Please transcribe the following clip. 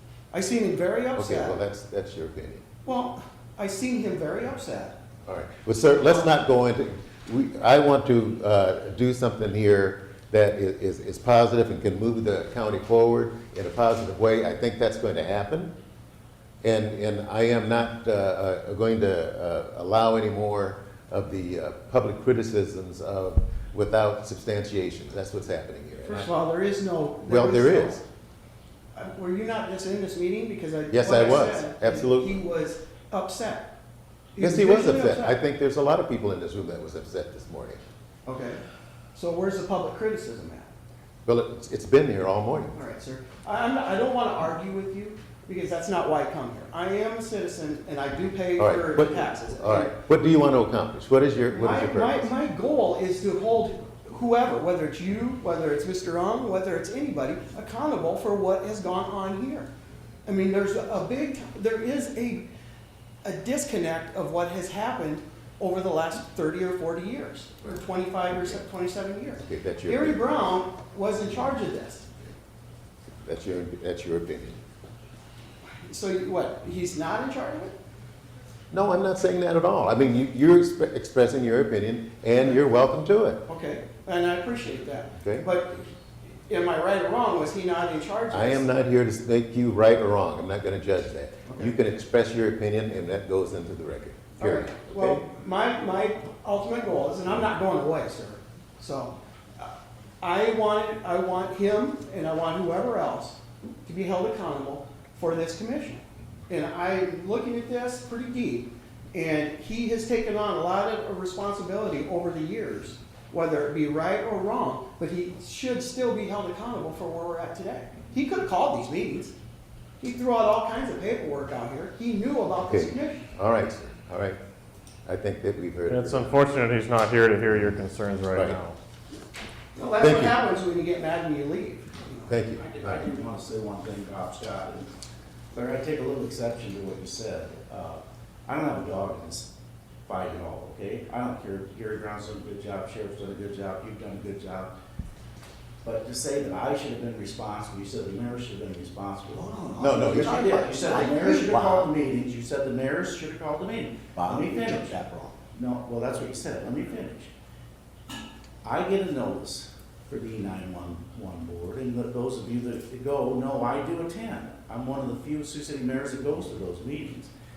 I seen him very Okay, well, upset. that's, that's your opinion. Well, I seen him very upset. All right. Well, sir, let's not go into, we, I want to, uh, do something here that i- is, is positive and can move the county forward in a positive way. I think that's going to happen. And, and I am not, uh, uh, going to, uh, allow any more of the, uh, public criticisms of, without substantiation. That's what's happening here. And I- First of all, there is no. Well, there no- is. Uh, Were you not just in this meeting? Because I. Yes, what I was. said, Absolutely. He was upset. Yes, he was visibly upset. I think there's a lot of people in this room that was upset this morning. Okay, so where's the public criticism at? Well, it's, it's been here all morning. All right, sir. I, I'm, not- I don't want to argue with you because that's not why I come here. I am a citizen and I do pay All right, for what- taxes. All right, what do you want to accomplish? What is your, what is My, your my, purpose? my goal is to hold whoever, whether it's you, whether it's Mr. Ong, whether it's anybody, accountable for what has gone on here. I mean, there's a big, there is a, a disconnect of what has happened over the last thirty or forty years, or twenty-five or se- twenty-seven years. Okay, that's your, Gary opinion. Brown was in charge of this. that's your, that's your opinion. So you- what, he's not in charge of it? No, I'm not saying that at all. I mean, you, you're exp- expressing your opinion and you're welcome to it. Okay, and I appreciate that. Okay. But am I right or wrong? Was he not in charge of this? I am not here to make you right or wrong. I'm not going to judge that. You can express your opinion and that goes into the record. All Period. right, Okay? well, my, my ultimate goal is, and I'm not going away, sir, so, uh, I want, I want him and I want whoever else to be held accountable for this commission. And I'm looking at this pretty deep, and he has taken on a lot of responsibility over the years, whether it be right or wrong, but he should still be held accountable for where we're at today. He could have called these meetings, he threw out all kinds of paperwork out here, he knew about this Okay. commission. All right, sir. all right. I think that we've heard. It's unfortunate he's not here to hear your concerns Right. right now. Well, that's Thank what you. happens when you get mad and you leave. Thank you. I did- All I right. do want to say one thing, Bob Scott, and Larry, I take a little exception to what you said. Uh, I don't have a dog in this fight at all, okay? I don't care, Gary Brown's done a good job, Sheriff's done a good job, you've done a good job. But to say that I should have been responsible, you said the mayor should have been responsible. No, no, You you're- did, you said the mayor should have Bob, called the meetings, you said the mayor should have called the meeting. Let Bob, me you finish. took that wrong. No, well, that's what you said, let me finish. I get a notice for the E nine-one-one board, and th- those of you that go, no, I do attend. I'm one of the few Sioux City mayors that goes to those meetings.